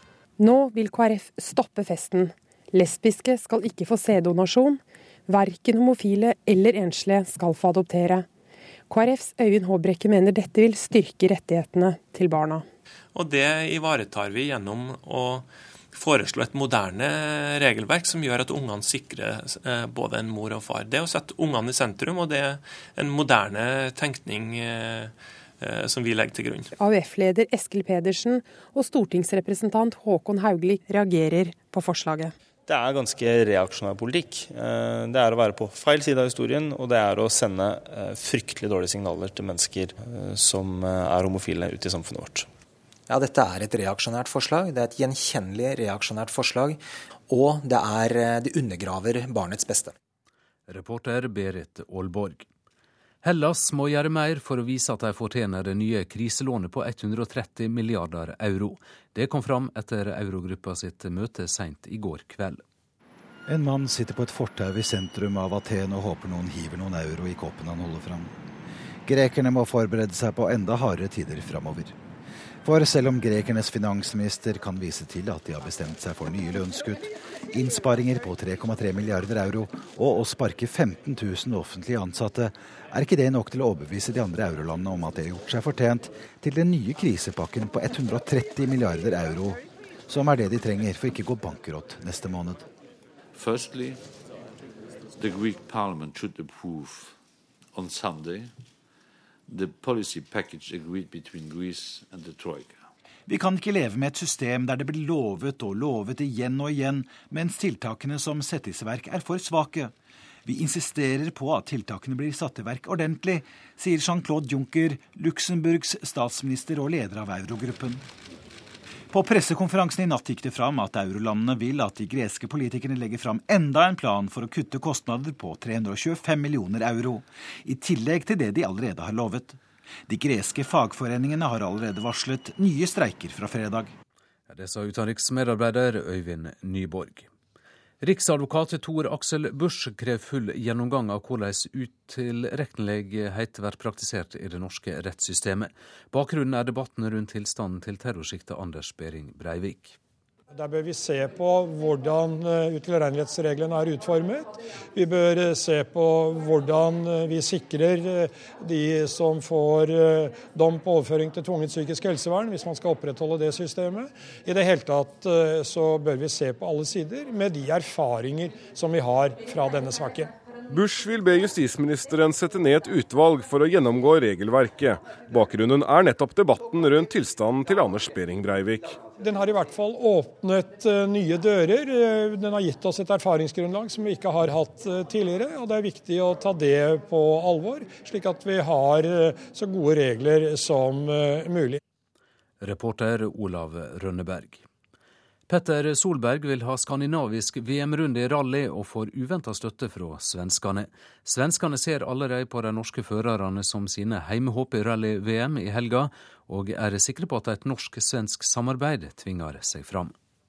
Nå vil KrF stoppe festen. Lesbiske skal ikke få sæddonasjon. Verken homofile eller enslige skal få adoptere. KrFs Øyvind Håbrekke mener dette vil styrke rettighetene til barna. Og det ivaretar vi gjennom å foreslå et moderne regelverk som gjør at ungene sikrer eh, både en mor og far. Det å sette ungene i sentrum, og det er en moderne tenkning eh, eh, som vi legger til grunn. AUF-leder Eskil Pedersen og stortingsrepresentant Håkon Haugli reagerer på forslaget. Det er ganske reaksjonær politikk. Det er å være på feil side av historien, og det er å sende fryktelig dårlige signaler til mennesker som er homofile ute i samfunnet vårt. Ja, dette er et reaksjonært forslag. Det er et gjenkjennelig reaksjonært forslag. Og det, er, eh, det undergraver barnets beste. Reporter Berit Aalborg. Hellas må gjøre mer for å vise at de fortjener det nye kriselånet på 130 milliarder euro. Det kom fram etter Eurogruppa sitt møte seint i går kveld. En mann sitter på et fortau i sentrum av Aten og håper noen hiver noen euro i koppen han holder fram. Grekerne må forberede seg på enda hardere tider framover. For selv om grekernes finansminister kan vise til at de har bestemt seg for nye lønnskutt, innsparinger på 3,3 milliarder euro og å sparke 15 000 offentlige ansatte, er ikke det nok til å overbevise de andre eurolandene om at de har gjort seg fortjent til den nye krisepakken på 130 milliarder euro, som er det de trenger for ikke å gå bankerott neste måned. Firstly, the Greek parliament should approve on Sunday Vi kan ikke leve med et system der det blir lovet og lovet igjen og igjen, mens tiltakene som settes i verk er for svake. Vi insisterer på at tiltakene blir satt i verk ordentlig, sier Jean-Claude Juncker, Luxemburgs statsminister og leder av Eurogruppen. På pressekonferansen i natt gikk det fram at eurolandene vil at de greske politikerne legger fram enda en plan for å kutte kostnader på 325 millioner euro, i tillegg til det de allerede har lovet. De greske fagforeningene har allerede varslet nye streiker fra fredag. Det sa utenriksmedarbeider Øyvind Nyborg. Riksadvokat Tor Aksel Busch krever full gjennomgang av hvordan utilregnelighet blir praktisert i det norske rettssystemet. Bakgrunnen er debatten rundt tilstanden til terrorsikta Anders Behring Breivik. Der bør vi se på hvordan eh, utilregnelighetsreglene er utformet. Vi bør eh, se på hvordan eh, vi sikrer de som får dom på overføring til tvungent psykisk helsevern, hvis man skal opprettholde det systemet. I det hele tatt så bør vi se på alle sider med de erfaringer som vi har fra denne saken. Bush vil be justisministeren sette ned et utvalg for å gjennomgå regelverket. Bakgrunnen er nettopp debatten rundt tilstanden til Anders Behring Breivik. Den har i hvert fall åpnet eh, nye dører. Eh, den har gitt oss et erfaringsgrunnlag som vi ikke har hatt eh, tidligere. og Det er viktig å ta det på alvor, slik at vi har så gode regler som mulig. Reporter Olav Rønneberg. Petter Solberg vil ha skandinavisk VM-runde i rally, og får uventa støtte fra svenskene. Svenskene ser allerede på de norske førerne som sine heimehåp i rally-VM i helga, og er sikre på at et norsk-svensk samarbeid tvinger seg fram.